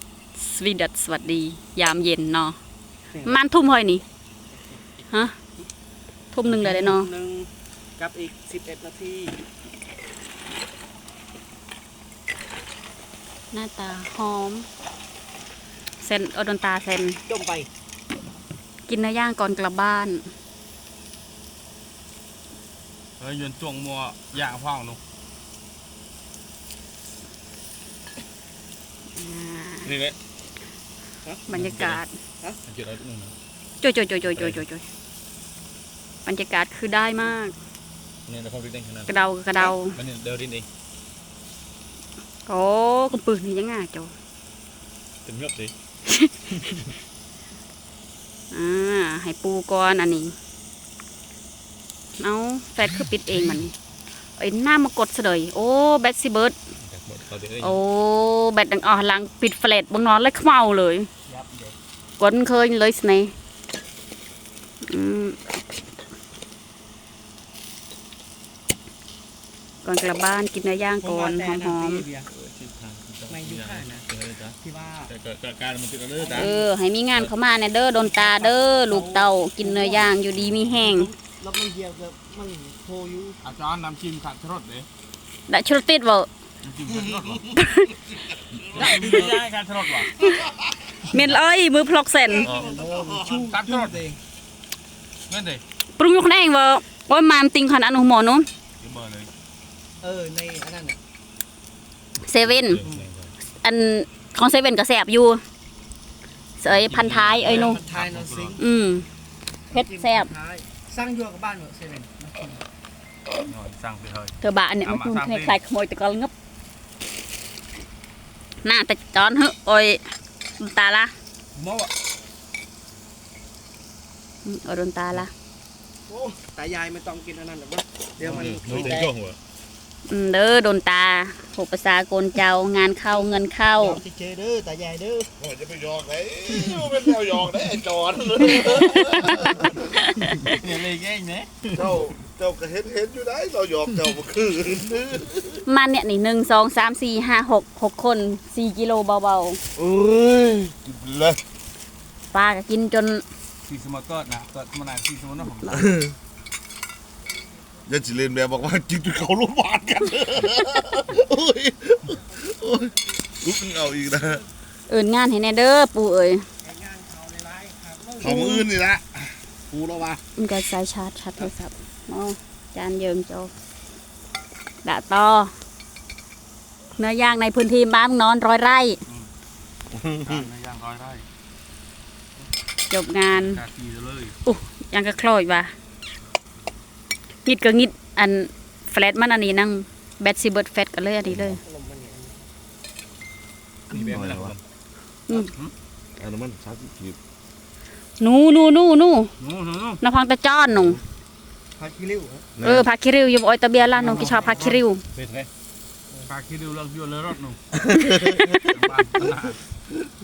สวีดัสสวัสดี ยามเย็นเนาะมันทุ่มเฮ้ยนี่ฮะทุ่มหนึ่งเลยเด้เนาะหนึ่งกับอีกสิบเอ็ดนาทีหน้าตาหอมเซนโอดนตาเซนจมไป กินเนื้อย่างก่อนกลับบ้านเฮ้ยยนจวงมัวย่างฟ้องนุอ่ นี่แหละบรรยากาศจุดอะไรนึงนะโจยโจยโจยโจยโจยโจยโจยบรรยากาศคือได้มากนี่เราเข้าไปเต้นขนาดกระเดากระเดามันเดินดินเองโอ้คุณปืนนี่ยังไงโจเต็มยอดดิอ่าให้ปูก่อนอันนี้เอาแฟดคือปิดเองมันนี่เอ้ยหน้ามากดเสยโอ้แบตสิเบิร์ด โอ้แบตดังอ่อนหลังปิดแฟลชบงนอนเลยเขมเอาเลยยับเด็กกดเคยเลยสเนห์อืมก่อนกลับบ้านกินเนื้อย่างก่อนหอมไม่อยู่ข้างนะที่ว่าการมันติดเลือดๆเออให้มีงานเข้ามาเนี่ยเด้อโดนตาเด้อลูกเต่ากินเนื้อย่างอยู่ดีมีแห้งรถมันเหยียบแบบมันโทอยู่อาจารย์นำชิมขัดทรดเลยได้ชุดติดบ่ชิมขัดทรดวะ ไม่ใช่ขัดทรดวะเมียนเอ้ยมือพลอกเส้นชูขัดทรดเองนั่นดิปรุงยกแดงบ่โอ้ยมามติงขนาดอนุหมอนู้นเบอร์เลยเออในอันนั้นน่ะเซเว่นอันของเซเว่นก็แสบอยู่เสยพันท้ายเอ้ยหนูทายนอนซิงอืมเผ็ดแซ่บสร้างยัวกับบ้านเหรอเซเว่นมากินสั่งไปเลยเธอบะอันเนี้ยเอามันมาคุณสามคล้ายๆขโมยตะกอนงับ หน้าแต่ตอนเฮ้ยโอ้ยตาละโม่อะอืมโอ้ยโดนตาละ โอ้ตายายไม่ต้องกินอันนั้นหรอกวะเดี๋ยวมันนู้นแตเต็มกจ้วงหัวอืม เด้อโดนตาหกภาษากลเจ้างานเข้าเงินเข้ายอมสิเจเด้อตายายเด้อโอ้ยจะไปหยอกไหนเป็นแนวหยอกได้ไอ้จอนเนี่ยเลยแง่เนี่ยเจ้าเจ้าก็เห็นเห็นอยู่ได้เราหยอกเจ้าบ่คือมันเนี่ยนี่หนึ่งสองสามสี่ห้าหกหกคนสี่กิโลเบาเอ้ยกินเลยๆปลาก็กินจนซีสมาร์เกิดนะเกิดมานานซีสมาร์ทของ ยันสิเลนแบบบอกว่าจิงจนเขาโรงพยาบาลกันโอ้ยโอ้ยลุกขึ้นเอาอีกนะเอินงานให้แน่เด้อปู่เอ้ยงานเขาหลายๆครับเขามืออื่นนี่ละกูแล้ววะมันก็ใช้ชาร์จชาร์จโทรศัพท์เนาะจานเยิงโจดะต่อเนื้อย่างในพื้นที่บ้านนอนร้อยไร่ การในย่างร้อยไร่จบงาน กากีเลย ยังก็คลอยว่ะ งิดก็งิดอันแฟลตมันอันนี้นั่งแบตซิเบิร์ดแฟตกันเลยอันนี้เลยลมมันเนี่ยนี่แบบนั้นอันนั้นมันสามสิบขีดหนูหนูหนูหนูนู้นนู้นนพังตะจ้อนหนูพาคิริ้วฮะเออพักคิริวอยู่บอยตะเบียล่ะหนูกิชอบพักคิริวเป็นไงปากคิดดูเราอยู่เลยรถหนู